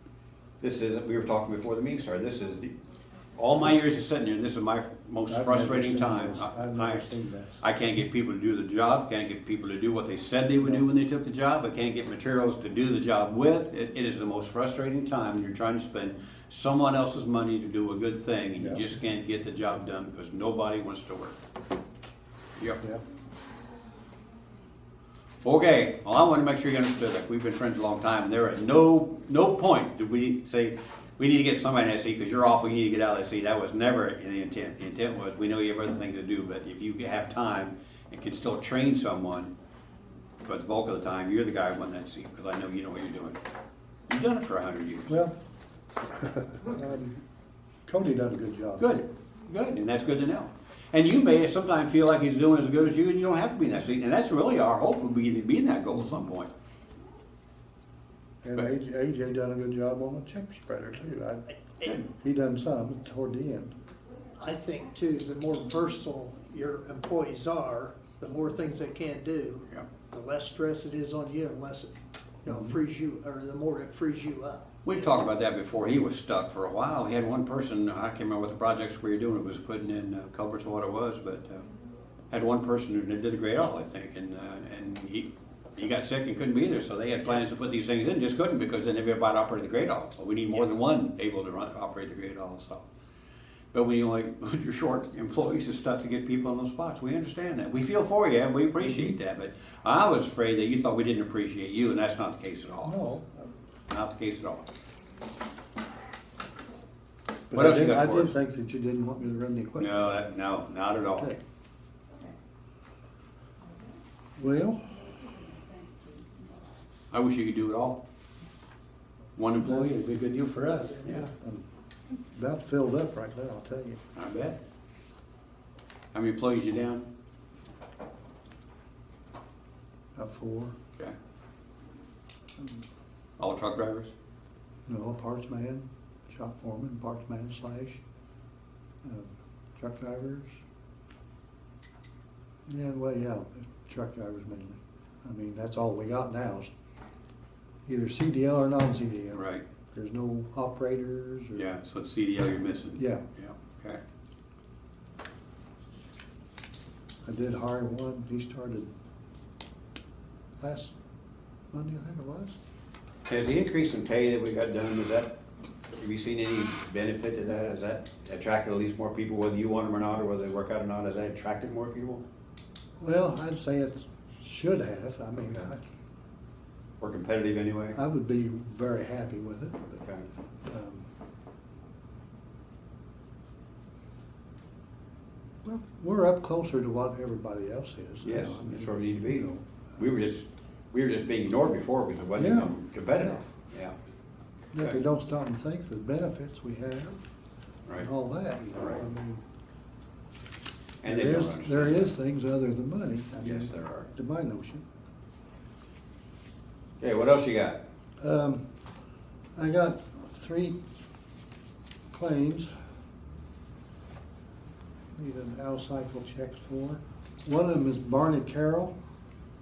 This isn't, we were talking before the meeting started, this is the, all my years of sitting here, this is my most I've never frustrating seen time. this. I- I've never I- seen this. I can't get people to do the job, can't get people to do what they said they would do when they took the job, I can't get materials to do the job with. It, it is the most frustrating time, when you're trying to spend someone else's money to do a good thing, and you Yeah. just can't get the job done because nobody wants to work. Yep. Yeah, Okay, well, I want to make sure you understood that we've been friends a long time, and there at no, no point did we say, we need to get somebody in that seat because you're off, we need to get out of that seat. That was never the intent. The intent was, we know you have other things to do, but if you have time and can still train someone, but the bulk of the time, you're the guy who won that seat, because I know you know what you're doing. You've done it for a hundred years. well, um, Cody done a good job. Good, good, and that's good to know. And you may sometimes feel like he's doing as good as you, and you don't have to be in that seat, and that's really our hope, would be to be in that goal at some point. And AJ, AJ done a good job on the chip spreader too. I, And he done some toward the end. I think too, the more versatile your employees are, the more things they can do, Yeah. the less stress it is on you, and less, it, you Mm-hmm. know, frees you, or the more it frees you up. We've talked about that before. He was stuck for a while. He had one person, I can't remember what the projects we were doing, it was putting in uh, culverts or what it was, but uh, had one person who did a great all, I think, and, uh, and he, he got sick and couldn't be there, so they had plans to put these things in, just couldn't because then everybody operated the great all. Well, We need more than one able to run, operate the great all, so. But when you like, you're short employees and stuff to get people in those spots, we understand that. We feel for you and we appreciate that, but I was afraid that you thought we didn't appreciate you, and that's not the case at all. No. Not the case at all. but What I else you did- got I for did us? think that you didn't want me to run the equipment. No, that- no, not at all. Okay. Well, I wish you could do it all. One employee would be a good deal for us. Yeah. I'm about filled up right now, I'll tell you. I bet. How many employees you down? About four, Okay. All truck drivers? no, parts man, shop foreman, parts man slash, um, truck drivers. Yeah, well, yeah, truck drivers mainly. I mean, that's all we got now is either CDL or non-CDL. Right, There's no operators or. yeah, so it's CDL you're missing. Yeah. Yeah, okay. I did hire one, he started last Monday, I think it was. Has the increase in pay that we got done, was that, have you seen any benefit to that? Has that attracted at least more people, whether you want them or not, or whether they work out or not? Has that attracted more people Well, I'd say it should have, I mean, I, or competitive anyway? I would be very happy with it, but. Okay. Um, Well, we're up closer to what everybody else is. now. Yes, I mean, uh, that's where we need to be. you know, We were just, we were just being ignored before because it wasn't Yeah. even competitive. Yeah, If they don't stop and think of the benefits we have right. and all that, you know, I Right. mean. And they there don't is- There understand. is things other than money. I Yes, mean, there are. To my notion. Okay, what else you got? Um, I got three claims. Need an out-cycle check for. One of them is Barney Carroll.